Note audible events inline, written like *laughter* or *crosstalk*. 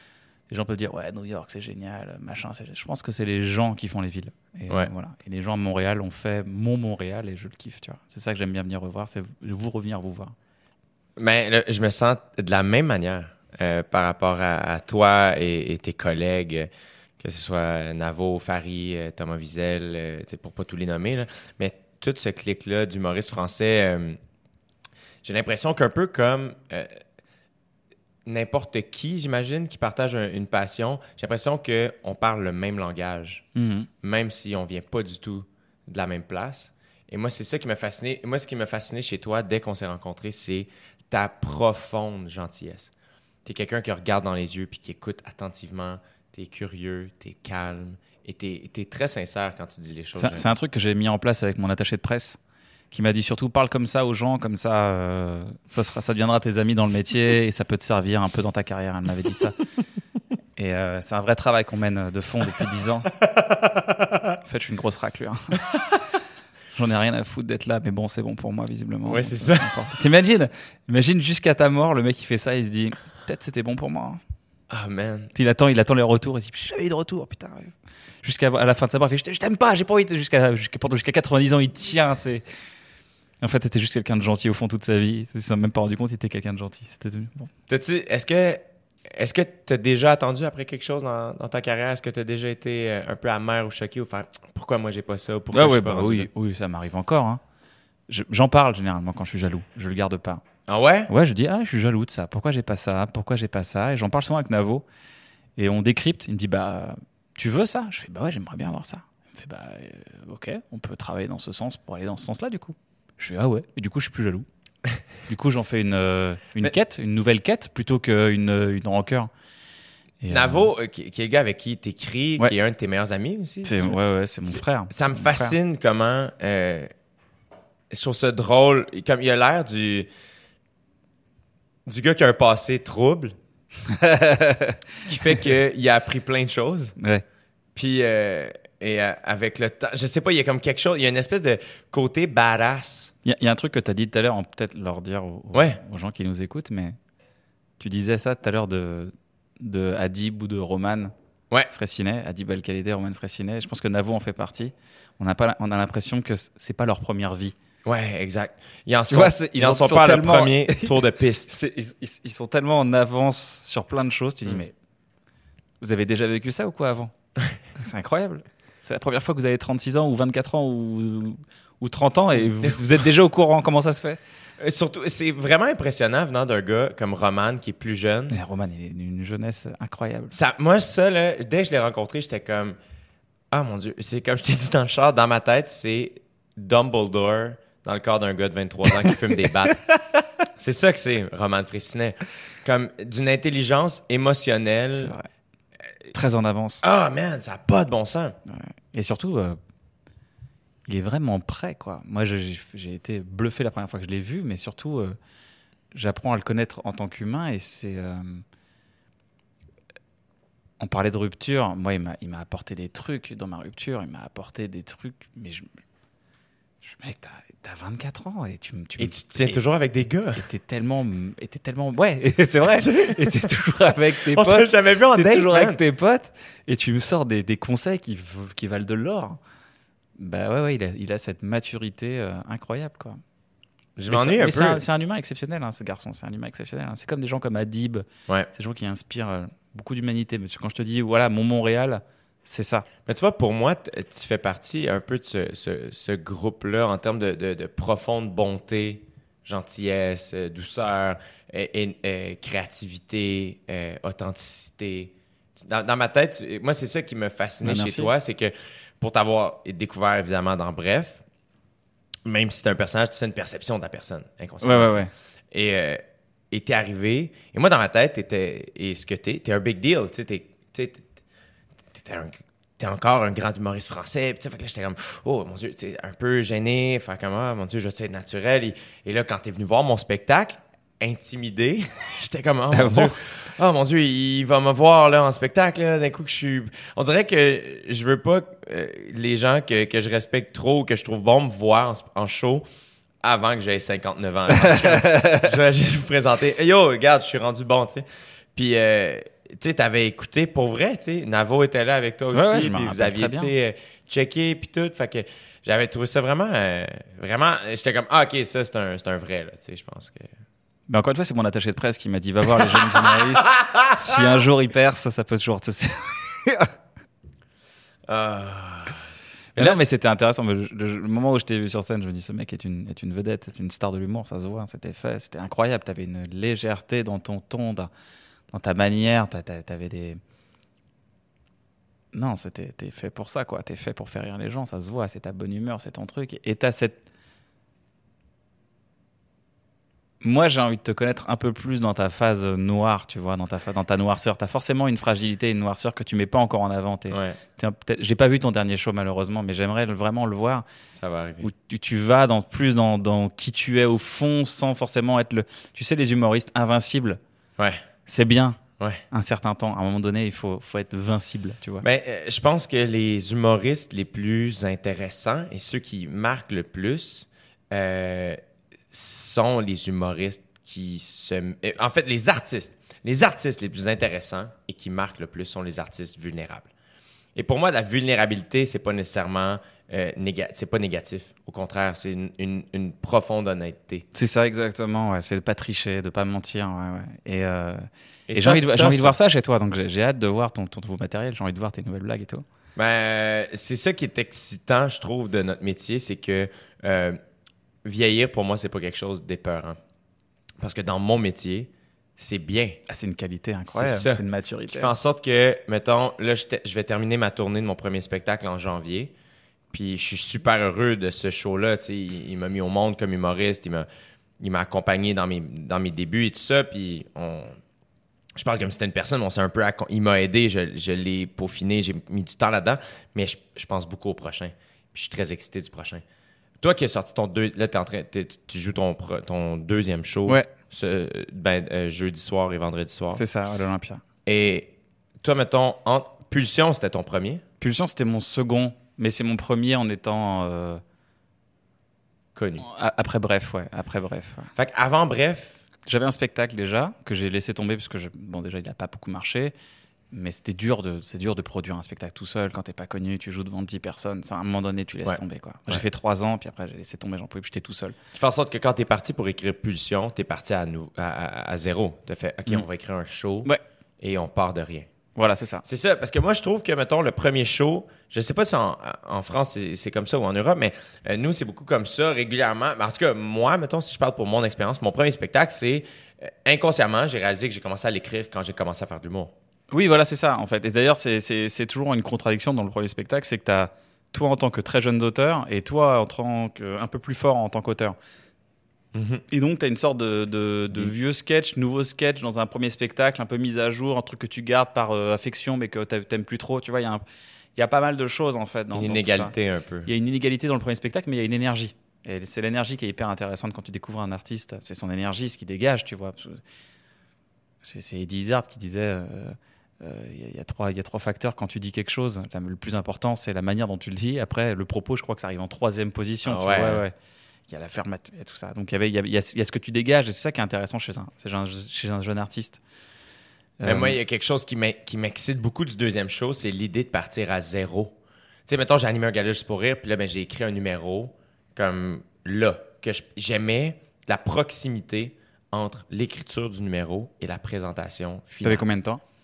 Les gens peuvent dire, ouais, New York, c'est génial, machin. c'est- Je pense que c'est les gens qui font les villes. Et, Ouais. euh, voilà. et les gens à Montréal ont fait mon Montréal, et je le kiffe, tu vois. C'est ça que j'aime bien venir revoir, c'est vous revenir vous voir. Mais Ben, là, je me sens de la même manière euh, par rapport à, à toi et, et tes collègues, euh, que ce soit euh, Navo, Fari, euh, Thomas Wiesel, euh, tu sais, pour pas tous les nommer, là. mais tout ce clic-là d'humoristes français, euh, j'ai l'impression qu'un peu comme euh, n'importe qui, j'imagine, qui partage un- une passion, j'ai l'impression qu'on parle le même langage même si on vient pas du tout de la même place. Et moi, c'est ça qui m'a fasciné. Moi, ce qui m'a fasciné chez toi dès qu'on s'est rencontrés, c'est ta profonde gentillesse. Tu es quelqu'un qui regarde dans les yeux puis qui écoute attentivement. Tu es curieux, tu es calme et tu es, très sincère quand tu dis les choses. C'est c'est un truc que j'ai mis en place avec mon attaché de presse qui m'a dit surtout parle comme ça aux gens, comme ça, euh, ça, sera, ça deviendra tes amis dans *laughs* le métier et ça peut te servir un peu dans ta carrière. Elle m'avait dit ça. Et euh, c'est un vrai travail qu'on mène de fond depuis 10 ans. En fait, je suis une *laughs* grosse raclure. J'en ai rien à foutre d'être là, mais bon, c'est bon pour moi, visiblement. Ouais, Donc, c'est ça. euh, peu importe. T'imagines Imagine jusqu'à ta mort, le mec il fait ça, il se dit peut-être c'était bon pour moi. hein. Ah, man. Il attend, il attend les retours. Il dit J'ai jamais eu de retour, putain. Jusqu'à à la fin de sa mort, il fait Je t'- je t'aime pas, j'ai pas envie. de- Jusqu'à jusqu'à- pendant- jusqu'à 90 ans, il tient. C'est. En fait, c'était juste quelqu'un de gentil au fond toute sa vie. Il s'en est même pas rendu compte, il était quelqu'un de gentil. C'était devenu- bon. T'as-tu- Est-ce que Est-ce que tu as déjà attendu après quelque chose dans, dans ta carrière? Est-ce que tu as déjà été euh, un peu amer ou choqué ou faire pourquoi moi j'ai pas ça? ou Pourquoi Ah je ouais, suis pas bah rendu là? oui, oui, ça m'arrive encore. hein. Je- J'en parle généralement quand je suis jaloux. Je le garde pas. hein. Ah ouais? Ouais, je dis ah, je suis jaloux de ça. Pourquoi j'ai pas ça Pourquoi j'ai pas ça Et j'en parle souvent avec Navo. Et on décrypte. Il me dit bah tu veux ça Je fais bah ouais, j'aimerais bien avoir ça. Il me fait bah euh, ok, on peut travailler dans ce sens pour aller dans ce sens-là du coup. Je fais ah ouais. Et du coup, je suis *laughs* plus jaloux. du coup, j'en fais une euh, une Mais- quête, une nouvelle quête plutôt qu'une euh, une rancœur. Et, euh, Navo, euh, qui, qui est le gars avec qui t'écris, Ouais. qui est un de tes meilleurs amis aussi. c'est- tu- ouais ouais, c'est mon C'est- frère. Ça me C'est mon frère. fascine comment. euh, je trouve ça drôle. Et Comme il a l'air du. du gars qui a un passé *laughs* trouble. qui fait qu'il a appris plein de choses. Ouais. Puis. euh, et euh, avec le temps. Je sais pas, il y a comme quelque chose. Il y a une espèce de côté badass. Il y a- il y, a un truc que tu as dit tout à l'heure, on peut peut-être leur dire aux, aux- Ouais. aux gens qui nous écoutent, mais tu disais ça tout à l'heure de, de Adib ou de Roman Ouais. Fressinet, Adib Al-Khalidé, Roman Fressinet. Je pense que Navo en fait partie. On a, pas, la- on a l'impression que c- c'est pas leur première vie. Ouais, exact. Ils en sont, vois, c'est- ils ils en en sont sont pas à tellement- le *laughs* premier tour de piste. C'est- ils, ils- ils sont tellement en avance sur plein de choses, tu dis, Mm. mais vous avez déjà vécu ça ou quoi avant C'est incroyable. C'est la première fois que vous avez 36 ans ou 24 ans ou, ou 30 ans *laughs* et vous, vous êtes déjà au courant comment ça se fait. Euh, Surtout, c'est vraiment impressionnant venant d'un gars comme Roman qui est plus jeune. Mais Roman, il est d'une jeunesse incroyable. Ça, moi, ça, là, dès que je l'ai rencontré, j'étais comme Ah mon Dieu, c'est comme je t'ai dit dans le char, dans ma tête, c'est Dumbledore dans le corps d'un gars de 23 ans qui fume des *laughs* battes. C'est ça que c'est, Roman Frissinet. Comme d'une intelligence C'est émotionnelle. vrai. Très en avance. Ah man, ça n'a pas de bon sens. Et surtout, euh, il est vraiment prêt, quoi. Moi, je- j'ai j'ai été bluffé la première fois que je l'ai vu, mais surtout, euh, j'apprends à le connaître en tant qu'humain et c'est. euh, On parlait de rupture. Moi, il m'a- il m'a apporté des trucs dans ma rupture. Il m'a apporté des trucs, mais je. je- Mec, t'as t'as 24 ans et tu, me- tu me- Et tu te tiens et- toujours avec des gars. et t'es tellement, et t'es tellement, ouais, *laughs* c'est *laughs* vrai. et t'es toujours avec tes On potes. t'a jamais vu en T'es date, toujours man. avec tes potes et tu me sors des, des conseils qui, v- qui valent de l'or. Bah ouais, ouais, il a, il a cette maturité euh, incroyable, quoi. Je Mais c'est- m'ennuie un mais C'est un, peu. c'est un humain exceptionnel, hein, ce garçon. C'est un humain exceptionnel. hein. C'est comme des gens comme Adib. Ouais. C'est des gens qui inspirent euh, beaucoup d'humanité. Parce que quand je te dis, voilà, mon Montréal, c'est ça. Mais tu vois, pour moi, t- euh, tu fais partie un peu de ce, ce- ce groupe-là en termes de, de- de profonde bonté, gentillesse, euh, douceur, euh, et, et- et créativité, euh, authenticité. Tu- Dans, dans ma tête, tu- moi, c'est ça qui me fascinait Ben, chez merci. toi, c'est que pour t'avoir découvert évidemment dans Bref, même si t'es un personnage, tu fais une perception de la personne inconsciemment. tu sais. Et euh, et t'es arrivé. Et moi, dans ma tête, t'étais. Et ce que t'es, t'es un big deal. Tu sais, t'es. tu sais, t'es- t'es un- T'es encore un grand humoriste français. Puis, tu sais, fait que là, j'étais comme, oh mon Dieu, t'es un peu gêné. Faire comme, ah mon Dieu, je veux être naturel. Et, et là, quand t'es venu voir mon spectacle, intimidé, *laughs* j'étais comme, oh mon, Ah bon? Dieu, oh mon Dieu, il va me voir là, en spectacle. là, D'un coup, que je suis. On dirait que je veux pas que euh, les gens que, que je respecte trop ou que je trouve bon me voir en, sp- en show avant que j'aie 59 ans. *laughs* je vais juste vous présenter. Hey, yo, regarde, je suis rendu bon, tu sais. Puis, euh, tu sais, t'avais écouté pour vrai, tu sais. Navo était là avec toi Ouais, aussi. ouais, je m'en puis vous rappelle aviez, très tu bien. sais, euh, checké, puis tout. Fait que j'avais trouvé ça vraiment, euh, vraiment, j'étais comme, ah, OK, ça, c'est un, c'est un vrai, là, tu sais, je pense que... Mais encore une fois, c'est mon attaché de presse qui m'a dit va voir les jeunes *laughs* humoristes. si un jour il perce, ça peut toujours. tu sais. Ah. Mais non, mais c'était intéressant. Mais je- le, le moment où je t'ai vu sur scène, je me dis ce mec est une, est une vedette, c'est une star de l'humour, ça se voit, hein, c'était fait, c'était incroyable. T'avais une légèreté dans ton ton, dans, dans ta manière, t'a- t'a- t'avais des. Non, c'était t'es fait pour ça, quoi. T'es fait pour faire rire les gens, ça se voit, c'est ta bonne humeur, c'est ton truc. Et t'as cette. Moi, j'ai envie de te connaître un peu plus dans ta phase noire, tu vois, dans ta, fa- dans ta noirceur. T'as forcément une fragilité, une noirceur que tu mets pas encore en avant. T'es- ouais, Tiens, peut-être- J'ai pas vu ton dernier show malheureusement, mais j'aimerais le- vraiment le voir ça va arriver. où tu, tu vas dans plus dans, dans qui tu es au fond sans forcément être le. Tu sais, les humoristes invincibles, Ouais. c'est bien. Ouais. Un certain temps, à un moment donné, il faut, faut être vincible, tu vois. Ben, euh, je pense que les humoristes les plus intéressants et ceux qui marquent le plus euh, sont les humoristes qui se... euh, En fait, les artistes. Les artistes les plus intéressants et qui marquent le plus sont les artistes vulnérables. Et pour moi, la vulnérabilité, c'est pas nécessairement euh, néga- c'est pas négatif. Au contraire, c'est une, une- une profonde honnêteté. C'est ça exactement, ouais. c'est de pas tricher, de pas mentir. ouais, ouais. Et, euh, et ça, j'ai envie, de, t'as j'ai envie de voir ça chez toi, donc j'ai j'ai hâte de voir ton, ton nouveau matériel, j'ai envie de voir tes nouvelles blagues et tout. Ben, euh, c'est ça qui est excitant, je trouve, de notre métier, c'est que euh, vieillir, pour moi, c'est pas quelque chose d'épeurant. Parce que dans mon métier, c'est bien. Ah, c'est une qualité incroyable, C'est ça. c'est une qui maturité. fait en sorte que, mettons, là, je, te- je vais terminer ma tournée de mon premier spectacle en janvier. Puis je suis super heureux de ce show-là. tu sais. Il, il m'a mis au monde comme humoriste. Il m'a, il m'a accompagné dans mes, dans mes débuts et tout ça. Puis on, je parle comme si c'était une personne, mais on s'est un peu. acco- Il m'a aidé, je, je l'ai peaufiné, j'ai mis du temps là-dedans. Mais je, je pense beaucoup au prochain. Puis je suis très excité du prochain. Toi qui as sorti ton deux, là t'es en train, t'es- tu- tu joues ton, pro- ton deuxième show Ouais. ce, ben, euh, jeudi soir et vendredi soir. C'est ça, à l'Olympia. Et toi, mettons, en... Pulsion, c'était ton premier. Pulsion, c'était mon second, mais c'est mon premier en étant euh, Connu. a- après bref, ouais, après bref. ouais. Fait avant, bref, J'avais un spectacle déjà que j'ai laissé tomber parce que je- bon déjà il n'a pas beaucoup marché, mais c'était dur de c'est dur de produire un spectacle tout seul quand t'es pas connu, tu joues devant 10 personnes, ça, à un moment donné tu laisses Ouais. tomber quoi. Moi, Ouais. J'ai fait trois ans puis après j'ai laissé tomber, j'en pouvais plus, j'étais tout seul. qui fait en sorte que quand t'es parti pour écrire Pulsion, t'es parti à, nou- à, à- à zéro. T'as fait, OK, Mm. on va écrire un show Ouais. et on part de rien. Voilà c'est ça. C'est ça, parce que moi, je trouve que, mettons, le premier show, je sais pas si en, en France c'est c'est comme ça ou en Europe, mais euh, nous, c'est beaucoup comme ça régulièrement. Mais En tout cas, moi, mettons, si je parle pour mon expérience, mon premier spectacle, c'est euh, inconsciemment, j'ai réalisé que j'ai commencé à l'écrire quand j'ai commencé à faire de l'humour. Oui voilà c'est ça en fait. Et d'ailleurs c'est c'est c'est toujours une contradiction dans le premier spectacle, c'est que t'as toi en tant que très jeune auteur et toi en tant que un peu plus fort en tant qu'auteur. Et donc, tu as une sorte de, de- de vieux sketch, nouveau sketch dans un premier spectacle, un peu mis à jour, un truc que tu gardes par euh, affection, mais que t'a- t'aimes plus trop. Tu vois, il y, a un- il y a pas mal de choses, en fait. Dans, Une dans tout inégalité un peu. ça. Il y a une inégalité dans le premier spectacle, mais il y a une énergie. Et c'est l'énergie qui est hyper intéressante quand tu découvres un artiste. C'est son énergie, ce qui dégage, tu vois. Parce que C'est c'est Eddie Izzard qui disait... euh, euh, Il y, a- il y a trois- il y a trois facteurs quand tu dis quelque chose. La- le plus important, c'est la manière dont tu le dis. Après, le propos, je crois que ça arrive en troisième position. Ah tu ouais. vois, Il y a la ferme, il y a tout ça. Donc il y, avait, il, y a, il y a- il y a ce que tu dégages et c'est ça qui est intéressant chez un, chez un, chez un jeune artiste. Mais Euh, Ben, moi, il y a quelque chose qui m'in- qui m'excite beaucoup du deuxième show, c'est l'idée de partir à zéro. Tu sais, mettons, j'ai animé un gala juste pour rire, puis là, ben, j'ai écrit un numéro comme là, que je- j'aimais la proximité entre l'écriture du numéro et la présentation finale. T'avais combien de temps